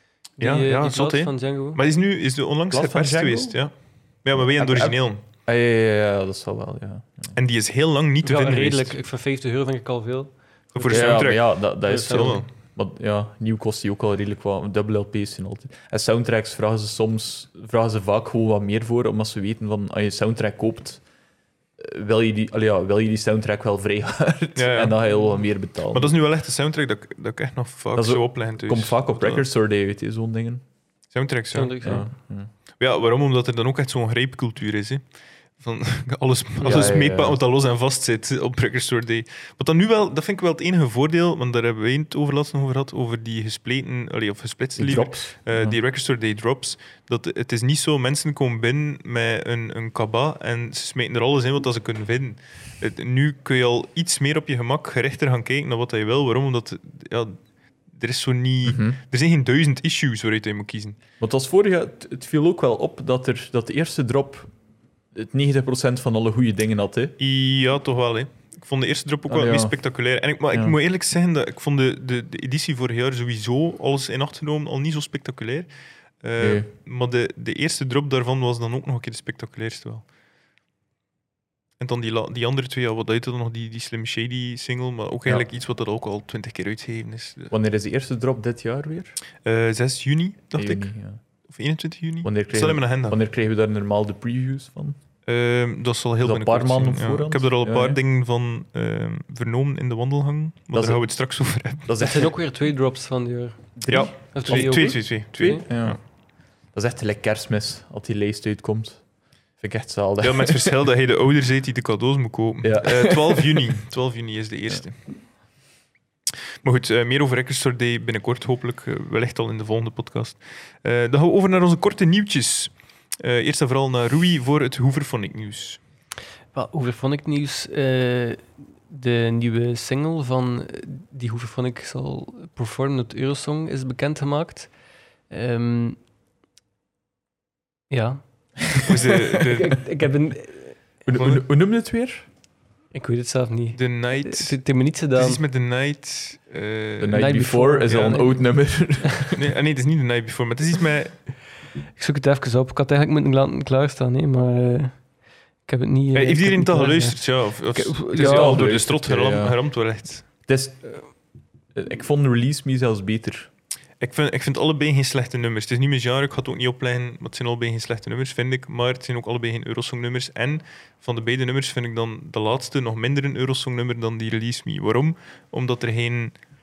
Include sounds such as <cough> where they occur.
Ja, eh, ja, die zot, plaat hè? van Django. Maar die is nu is de onlangs Plaat van geperst Django? geweest, ja. Ja, maar wij een Heb- heb- origineel. Ah, ja, ja, ja, ja, dat zal wel. Ja, En die is heel lang niet te Ja, vinden redelijk. geweest. Ik, voor 50 euro vind ik al veel. Voor de ja, maar soundtrack. ja dat, dat Dat is zal wel. wel. Maar ja, nieuw kost die ook al redelijk wat. Dubbele LP's zijn altijd. En soundtracks vragen ze soms, vragen ze vaak gewoon wat meer voor, omdat ze weten van als je een soundtrack koopt, eh, wil je die, allee, ja, wil je die soundtrack wel vrij hard. Ja, ja. En dan ga je heel wat meer betalen. Maar dat is nu wel echt een soundtrack dat, ik- dat ik echt nog vaak Dat is zo ook- opleggen thuis. Komt vaak op Dat- Record Store Day, weet je, zo'n dingen. Soundtracks, ja. Zonder- Ja. ja. Ja, waarom? Omdat er dan ook echt zo'n greepcultuur is. Hè. Van <laughs> alles, alles ja, ja. meepakken wat dat los en vast zit op Record Store Day. Wat dan nu wel, dat vind ik wel het enige voordeel, want daar hebben we het over laatst nog over gehad, over die gespleten, allee, of gesplitste Die liever, drops. eh, Ja. die Record Store Day drops. Dat, het is niet zo, mensen komen binnen met een, een kaba en ze smeten er alles in wat dat ze kunnen vinden. Het- nu kun je al iets meer op je gemak gerichter gaan kijken naar wat dat je wil. Waarom? Omdat ja, er, is zo niet, Mhm. er zijn geen duizend issues waaruit je moet kiezen. Want als vorige, het, het viel ook wel op dat, er, dat de eerste drop het 90% van alle goede dingen had. Hè. Ja, toch wel. Hè. Ik vond de eerste drop ook Ah, wel het ja. meest spectaculair. En ik, maar Ja. ik moet eerlijk zeggen, dat ik vond de, de, de editie vorig jaar sowieso, alles in acht genomen, al niet zo spectaculair. Eh, Nee. Maar de, de eerste drop daarvan was dan ook nog een keer de spectaculairste wel. En dan die, la- die andere twee, ja, wat uit dan nog, die, die Slim Shady single, maar ook eigenlijk iets wat er ook al twintig keer uitgegeven is. Wanneer is de eerste drop dit jaar weer? Eh 6 juni, dacht In ik. juni, ja. Of 21 juni. Wanneer Dat staat in krijgen, mijn agenda. wanneer krijgen we daar normaal de previews van? Ehm, dat zal heel Dat binnenkort paar maanden zijn, op ja. voorhand? Ik heb er al een Ja, paar ja. dingen van ehm, vernomen in de wandelgang, maar daar is- gaan we het straks over hebben. Dat is Dat echt zijn ook weer twee drops van die jaar. drie. Ja. Of Twee, ook, twee, hè? twee, twee, Twee? twee. Ja. Dat is echt gelijk kerstmis, als die lijst uitkomt. Vind ik echt zelden. Ja, met het verschil dat hij de ouder zit die de cadeaus moet kopen. Ja. Eh, 12 juni. 12 juni is de eerste. Maar goed, eh, meer over Record Store Day binnenkort hopelijk. eh, wellicht al in de volgende podcast. Eh, dan gaan we over naar onze korte nieuwtjes. Eh, eerst en vooral naar Rui voor het Hooverphonic nieuws. Wel, Hooverphonic nieuws. eh, de nieuwe single van eh, die Hooverphonic zal performen op het Eurosong is bekendgemaakt. Ehm, ja. Dus de, <laughs> de, ik, ik heb een... Hoe, hoe, hoe noemde het Eh, weer? Ik weet het zelf niet. de Het Night. het heeft me niet Het is gedaan. iets met de Night. eh, The Night, nee, Night Before, Before, is ja. al een oud nummer. <laughs> ah, nee, het is niet de Night Before, maar het is iets met. Ik zoek het even op. Ik had eigenlijk moeten laten klaarstaan, hè, maar eh, ik heb het niet... eh, Eh, heeft ik heb iedereen het het al niet geluisterd? Ja, of, of, Ik- het ja, is al door de geluisterd, strot ja, geram, ja. geramd, wellicht. eh, Het is, ik vond Release Me zelfs beter. Ik vind, ik vind allebei geen slechte nummers. Het is niet mijn genre, ik ga het ook niet opleggen, maar het zijn allebei geen slechte nummers, vind ik. Maar het zijn ook allebei geen Eurosong-nummers. En van de beide nummers vind ik dan de laatste nog minder een Eurosong-nummer dan die Release Me. Waarom? Omdat er geen...